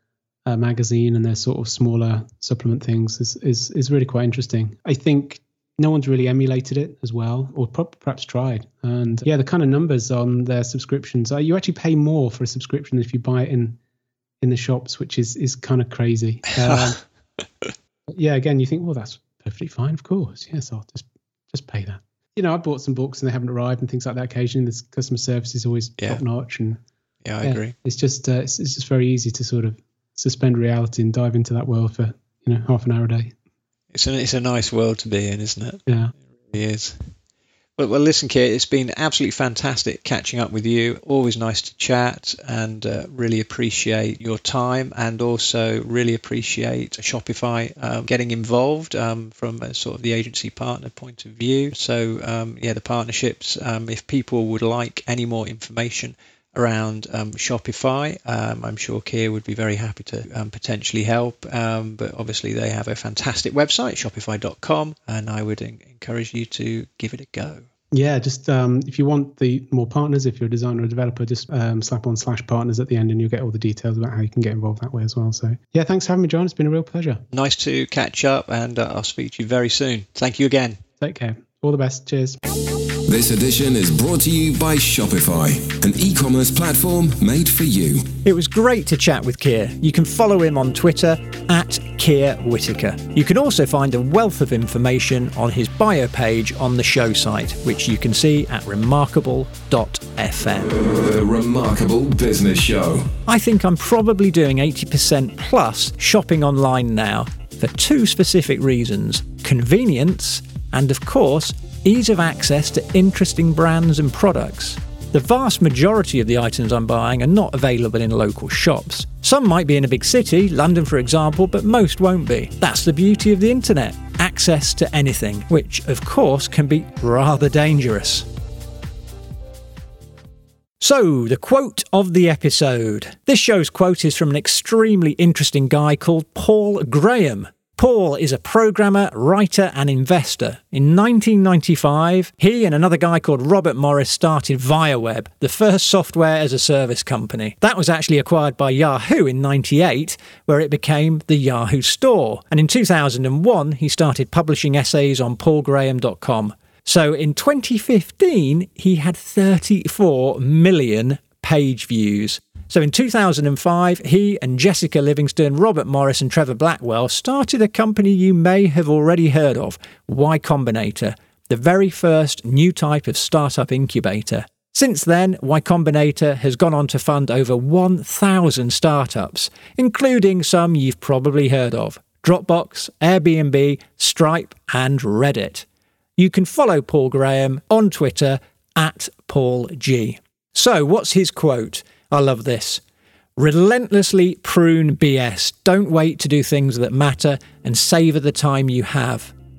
uh, magazine and their sort of smaller supplement things is, is is really quite interesting. I think no one's really emulated it as well, or perhaps tried. And yeah, the kind of numbers on their subscriptions, uh, you actually pay more for a subscription if you buy it in in the shops, which is is kind of crazy. Um, yeah, again, you think, well, that's perfectly fine, of course. Yes, I'll just just pay that. You know, I bought some books and they haven't arrived and things like that. Occasionally, the customer service is always yeah. top notch, and yeah, I yeah, agree. It's just uh, it's, it's just very easy to sort of suspend reality and dive into that world for you know half an hour a day. It's a, it's a nice world to be in, isn't it? Yeah. It really is. Well, well, listen, Keir, it's been absolutely fantastic catching up with you. Always nice to chat and uh, really appreciate your time and also really appreciate Shopify um, getting involved um, from a sort of the agency partner point of view. So, um, yeah, the partnerships, um, if people would like any more information, around um, Shopify. Um, I'm sure Keir would be very happy to um, potentially help, um, but obviously they have a fantastic website, shopify.com, and I would en- encourage you to give it a go. Yeah, just um, if you want the more partners, if you're a designer or developer, just um, slap on slash partners at the end and you'll get all the details about how you can get involved that way as well. So, yeah, thanks for having me, John. It's been a real pleasure. Nice to catch up, and uh, I'll speak to you very soon. Thank you again. Take care. All the best. Cheers. This edition is brought to you by Shopify, an e commerce platform made for you. It was great to chat with Keir. You can follow him on Twitter at Keir Whitaker. You can also find a wealth of information on his bio page on the show site, which you can see at remarkable.fm. The Remarkable Business Show. I think I'm probably doing 80% plus shopping online now for two specific reasons convenience and, of course, ease of access to interesting brands and products. The vast majority of the items I'm buying are not available in local shops. Some might be in a big city, London for example, but most won't be. That's the beauty of the internet access to anything, which of course can be rather dangerous. So, the quote of the episode. This show's quote is from an extremely interesting guy called Paul Graham. Paul is a programmer, writer, and investor. In 1995, he and another guy called Robert Morris started ViaWeb, the first software as a service company. That was actually acquired by Yahoo in 98, where it became the Yahoo Store. And in 2001, he started publishing essays on paulgraham.com. So in 2015, he had 34 million page views. So in 2005, he and Jessica Livingston, Robert Morris, and Trevor Blackwell started a company you may have already heard of, Y Combinator, the very first new type of startup incubator. Since then, Y Combinator has gone on to fund over 1,000 startups, including some you've probably heard of Dropbox, Airbnb, Stripe, and Reddit. You can follow Paul Graham on Twitter at Paul G. So, what's his quote? I love this. Relentlessly prune BS. Don't wait to do things that matter and savour the time you have.